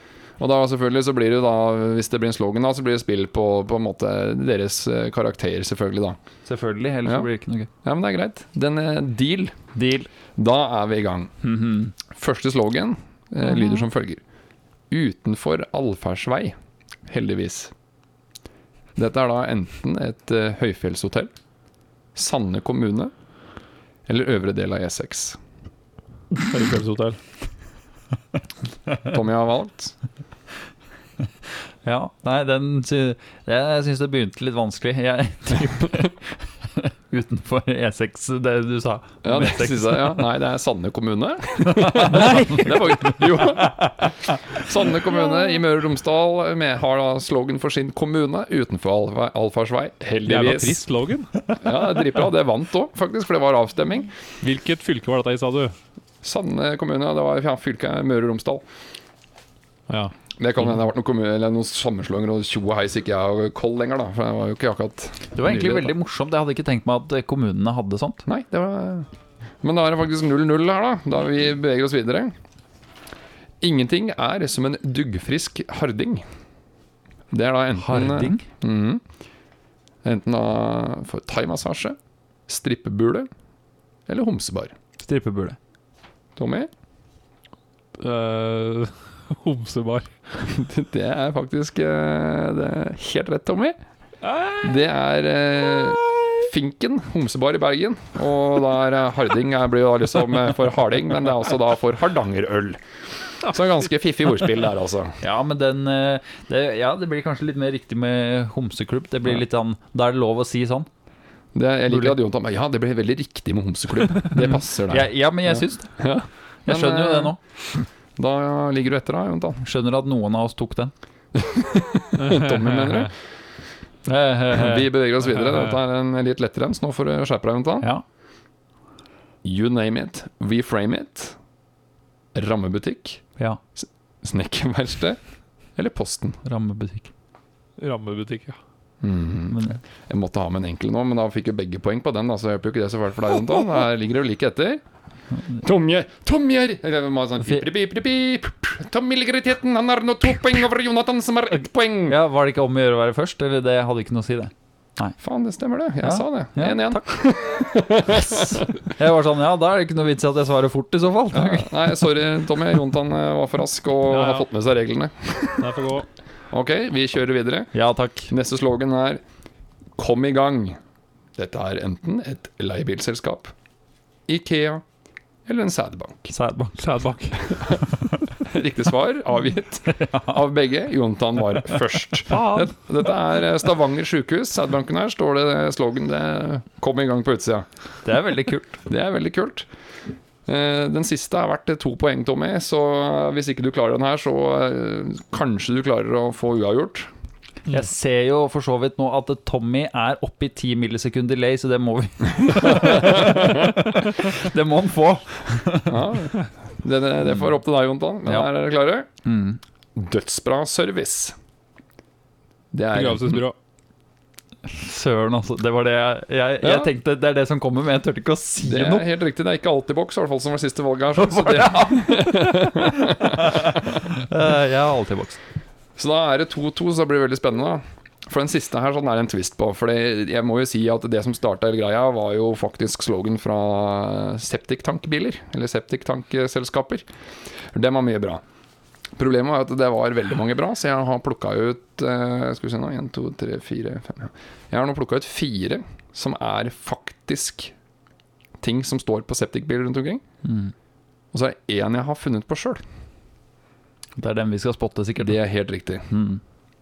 Og da selvfølgelig så blir det da, hvis det blir en slogan da, så blir det spill på, på en måte deres eh, karakter, selvfølgelig da. Selvfølgelig, ellers Ja. blir det ikke noe gøy. Ja, men det er greit. Den er deal. Deal. Da er vi i gang. Mhm. Første slogan eh, lyder som følger. Utenfor allferdsvei, heldigvis. Dette er da enten et eh, høyfjellshotell, Sande kommune eller øvre del av E6. Høyfjellshotell. Tommy har valgt. Ja, nei, den Jeg syns det begynte litt vanskelig. Jeg utenfor E6, det du sa. Ja, det synes jeg, ja. Nei, det er Sande kommune. Nei! Det var, jo. Sande kommune i Møre og Romsdal med, har da slogan for sin kommune utenfor allfa- heldigvis. Jævla trist slogan. Ja, det dritbra. Det vant òg, faktisk, for det var avstemning. Hvilket fylke var dette i, sa du? Sande kommune, det var ja, fylket Møre og Romsdal. Ja. Det kan hende det har vært noen, noen sammenslåinger og tjo og heis ikke jeg har kold lenger, da. For det var jo ikke akkurat Det var egentlig veldig morsomt. Jeg hadde ikke tenkt meg at eh, kommunene hadde sånt. Nei, det var Men da er det faktisk 0-0 her, da. Da vi beveger oss videre. Ingenting er som en duggfrisk harding. Det er da enten Harding? Mhm. Enten da for thaimassasje, strippebule eller homsebar. Strippebule. Tommy? Eh, homsebar. Det er faktisk eh, det er helt rett, Tommy. Det er eh, Finken, homsebar i Bergen. Og da er eh, Harding blir jo da liksom for harding, men det er også da for Hardangerøl. Så ganske fiffig ordspill der, altså. Ja, men den det, Ja, det blir kanskje litt mer riktig med homseklubb. Det blir litt sånn Da er det lov å si sånn. Det, jeg liker at Jontan Ja, det blir veldig riktig med homseklubb. Det passer der. Ja, ja men jeg syns det. Ja. Jeg skjønner jo det nå. Da ligger du etter, da, Jontan. Skjønner at noen av oss tok den. Tommy, mener du? Vi beveger oss videre. Dette er en litt lettere en, så nå får du skjerpe deg, Jontan. Ja. You name it, we frame it. Rammebutikk, ja. snekkerverksted eller Posten. Rammebutikk. Rammebutikk, ja. Mm. Men, Jeg måtte ha med en enkel nå, men da fikk jo begge poeng på den. Da, så hjelper jo ikke det så fælt for deg, Jontan. Her ligger det jo like etter. Tomje, Tomjer Eller. Tommy ligger i teten, han har nå to poeng over Jonathan, som har ett poeng. ja, Var det ikke om å gjøre å være først? Eller det hadde ikke noe å si, det. Nei. Faen, det stemmer det. Jeg Ja, sa det. ja, 1-1. Jeg var sånn, ja, da er det ikke noe vits i at jeg svarer fort, i så fall. Ja, Nei, sorry, Tommy. Jontan eh, var for rask og Ja, ja. har fått med seg reglene. Det får gå. Ok, vi kjører videre. Ja takk. Neste slogan er Kom i gang. Dette er enten et leiebilselskap, Ikea eller en sædbank. Sædbank. Sædbank. Riktig svar avgitt av begge. Jontan var først. Dette er eh, Stavanger sjukehus. Sædbanken her står det slogan det Kom i gang på utsida. Det er veldig kult. Det er veldig kult. Eh, Den siste har vært to poeng, Tommy, så hvis ikke du klarer den her, så eh, kanskje du klarer å få uavgjort. Jeg ser jo for så vidt nå at Tommy er oppe i 10 millisekunder delay, så det må vi Det må han få. Ja, det, det, det får opp til deg, Jontan. Men Ja. her er dere klare? Mm. Dødsbra service. Det er Begravelsesbyrå. Søren, altså. Det var det jeg, jeg, Ja. jeg tenkte det er det som kommer, men jeg turte ikke å si Det er noe. helt riktig. Det er ikke alltid boks, i hvert fall som var siste valget her. Så, så, det, Eh, Jeg har alltid boks. Så da er det 2-2, så det blir veldig spennende. For den siste her sånn er det en twist på. For jeg må jo si at det som starta hele greia, var jo faktisk slogan fra septiktankbiler. Eller septiktankselskaper. Den var mye bra. Problemet var at det var veldig mange bra, så jeg har plukka ut eh, Skal vi se nå 1, 2, 3, 4, 5 ja. Jeg har nå plukka ut fire som er faktisk ting som står på septikbiler rundt omkring. Mm. Og så er det én jeg har funnet på sjøl. Det er den vi skal spotte, sikkert. Det er helt riktig. Mm.